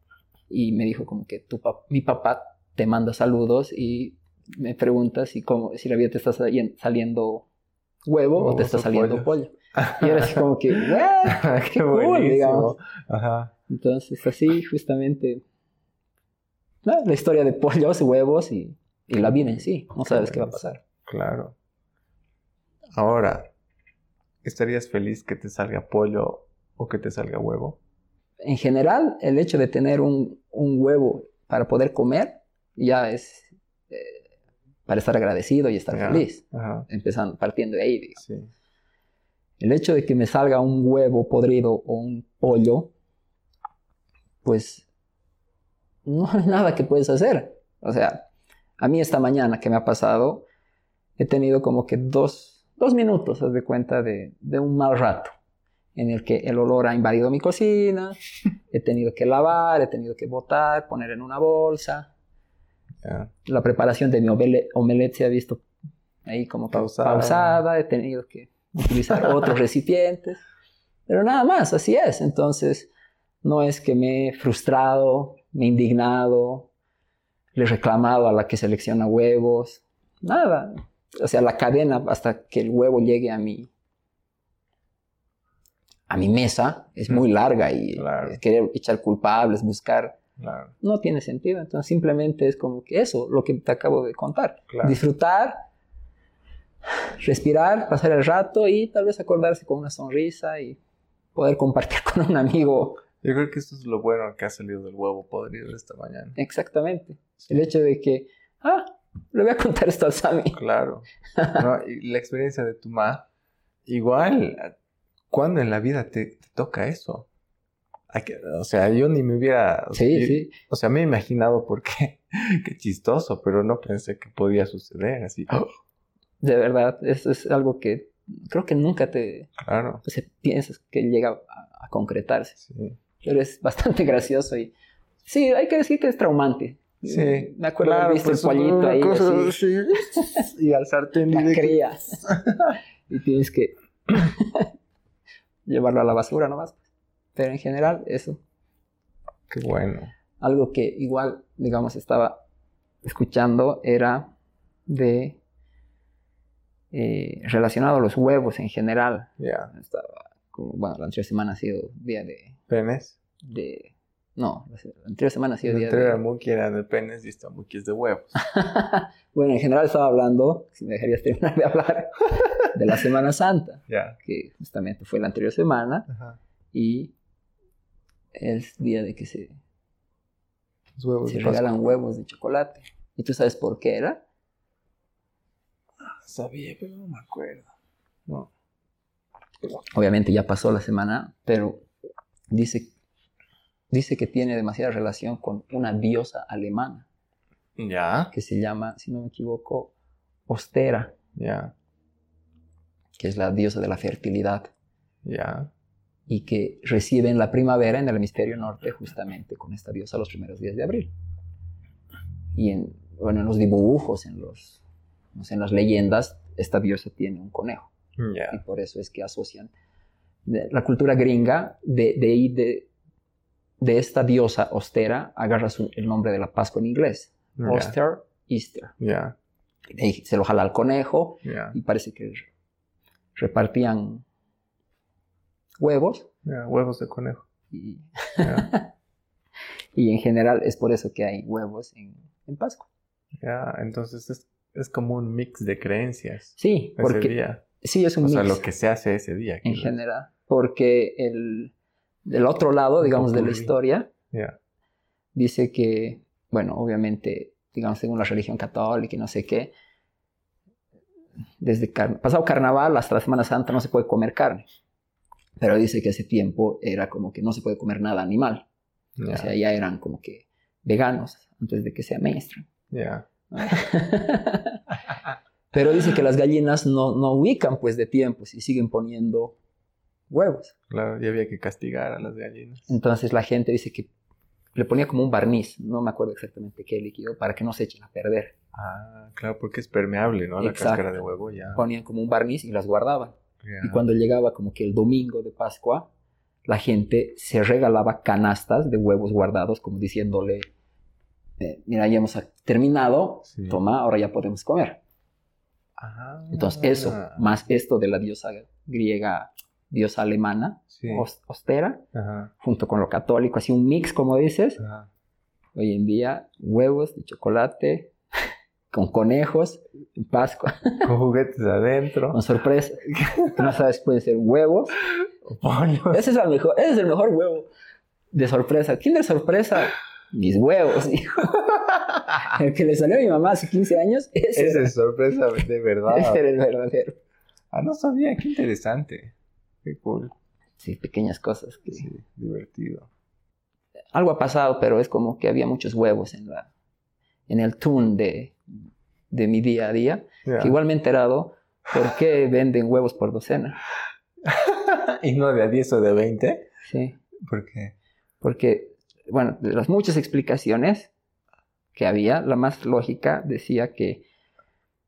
y me dijo como que tu pap- mi papá te manda saludos y me pregunta si, como, si la vida te está salien- saliendo huevo o Huevos te está o saliendo pollos. pollo. Y era así como que, "What?". qué cool, buenísimo. digamos. Ajá. Entonces así justamente ¿no? la historia de pollos, huevos y, y la vida en sí. No Qué sabes qué va a buenísimo. pasar. Claro. Ahora, ¿estarías feliz que te salga pollo o que te salga huevo? En general, el hecho de tener un, un huevo para poder comer ya es eh, para estar agradecido y estar Ya. feliz. Ajá. Empezando, partiendo de ahí, digamos. Sí. El hecho de que me salga un huevo podrido o un pollo, pues no hay nada que puedes hacer. O sea, a mí esta mañana que me ha pasado, he tenido como que dos, dos minutos, haz de cuenta, de, de un mal rato, en el que el olor ha invadido mi cocina, he tenido que lavar, he tenido que botar, poner en una bolsa. Ya. La preparación de mi omele- omelette se ha visto ahí como que Pausada. pausada, he tenido que utilizar otros recipientes. Pero nada más, así es. Entonces, no es que me he frustrado, me he indignado, le he reclamado a la que selecciona huevos, nada. O sea, la cadena hasta que el huevo llegue a mi, a mi mesa es muy larga y Claro. querer echar culpables, buscar, Claro. no tiene sentido. Entonces, simplemente es como que eso, lo que te acabo de contar Claro. disfrutar, respirar, pasar el rato y tal vez acordarse con una sonrisa y poder compartir con un amigo. Yo creo que esto es lo bueno que ha salido del huevo podrido esta mañana. Exactamente. El hecho de que, ah, le voy a contar esto al Sammy. Claro. No, y la experiencia de tu ma, igual, ¿cuándo en la vida te, te toca eso? Hay que- o sea, yo ni me hubiera... o sea, Sí, yo- sí. O sea, me he imaginado por qué, qué chistoso, pero no pensé que podía suceder así. ¡oh! De verdad, eso es algo que creo que nunca te Claro. o sea, piensas que llega a, a concretarse. Sí. Pero es bastante gracioso y sí, hay que decir que es traumante. Sí. Me acuerdo haber visto pues, el pollito ahí. así, Y al sartén la cría. y tienes que llevarlo a la basura nomás. Pero en general, eso. Qué bueno. algo que igual, digamos, estaba escuchando era de eh, relacionado a los huevos en general. Ya. Estaba como, bueno, la anterior semana ha sido día de, Penes. de- no, la anterior semana ha sido el día anterior a de, Muki era de penes y esta Muki es de huevos. bueno, en general estaba hablando, si me dejarías terminar de hablar, de la Semana Santa, Ya. que justamente fue la anterior semana Ajá. y es día de que se, Los huevos se de Pascua. regalan huevos de chocolate. ¿Y tú sabes por qué era? Sabía, pero no me acuerdo. No. obviamente ya pasó la semana, pero dice, dice que tiene demasiada relación con una diosa alemana Ya. que se llama, si no me equivoco, Ostera, Ya. que es la diosa de la fertilidad Ya. y que recibe en la primavera en el hemisferio norte justamente con esta diosa los primeros días de abril. Y en, bueno, en los dibujos, en, los, no sé, en las leyendas, esta diosa tiene un conejo. y Ya. por eso es que asocian de- la cultura gringa de, de, ahí de, de esta diosa austera agarra su- el nombre de la Pascua en inglés, Ya. Oster, Easter. Ya. Y de ahí se lo jala al conejo Ya. y parece que re- repartían huevos Ya. Huevos de conejo. y, Ya. y en general es por eso que hay huevos en, en Pascua. ya. Entonces es, es como un mix de creencias. Sí, Ese porque día. sí es un O sea, mix lo que se hace ese día. en quiero decir. general, porque el, del otro lado, Un digamos, de la popurrí. historia, Ya. dice que, bueno, obviamente, digamos, según la religión católica y no sé qué, desde car- pasado carnaval hasta la Semana Santa no se puede comer carne. Pero dice que ese tiempo era como que no se puede comer nada animal. Ya. O sea, ya eran como que veganos antes de que sea mainstream. ya. Pero dice que las gallinas no, no ubican pues de tiempos y siguen poniendo huevos. Claro, y había que castigar a las gallinas. Entonces la gente dice que le ponía como un barniz, no me acuerdo exactamente qué líquido, para que no se echen a perder. Ah, claro, porque es permeable, ¿no? La Exacto. cáscara de huevo ya. ponían como un barniz y las guardaban. ya. Y cuando llegaba como que el domingo de Pascua, la gente se regalaba canastas de huevos guardados, como diciéndole, eh, mira, ya hemos ac- terminado, Sí. toma, ahora ya podemos comer. Ah, Entonces eso, más esto de la diosa griega, diosa alemana, Sí. os- ostera, Ajá, junto con lo católico, así un mix, como dices. ajá. Hoy en día, huevos de chocolate, con conejos, en Pascua, Con juguetes adentro. con sorpresa. Tú no sabes, puede ser huevos, Pollo. Ese es, la mejor, ese es el mejor huevo de sorpresa. ¿Quién de sorpresa? Mis huevos, hijo. El que le salió a mi mamá hace 15 años, ese, Esa es sorpresa de era- ese verdad. era el verdadero. Ah, no sabía, qué interesante. Qué cool. Sí, pequeñas cosas. que- Sí, divertido. Algo ha pasado, pero es como que había muchos huevos en, la, en el tune de, de mi día a día. Ya. Que igual me he enterado por qué venden huevos por docena. y no de a 10 o de 20. Sí, Porque. porque, bueno, de las muchas explicaciones que había, la más lógica decía que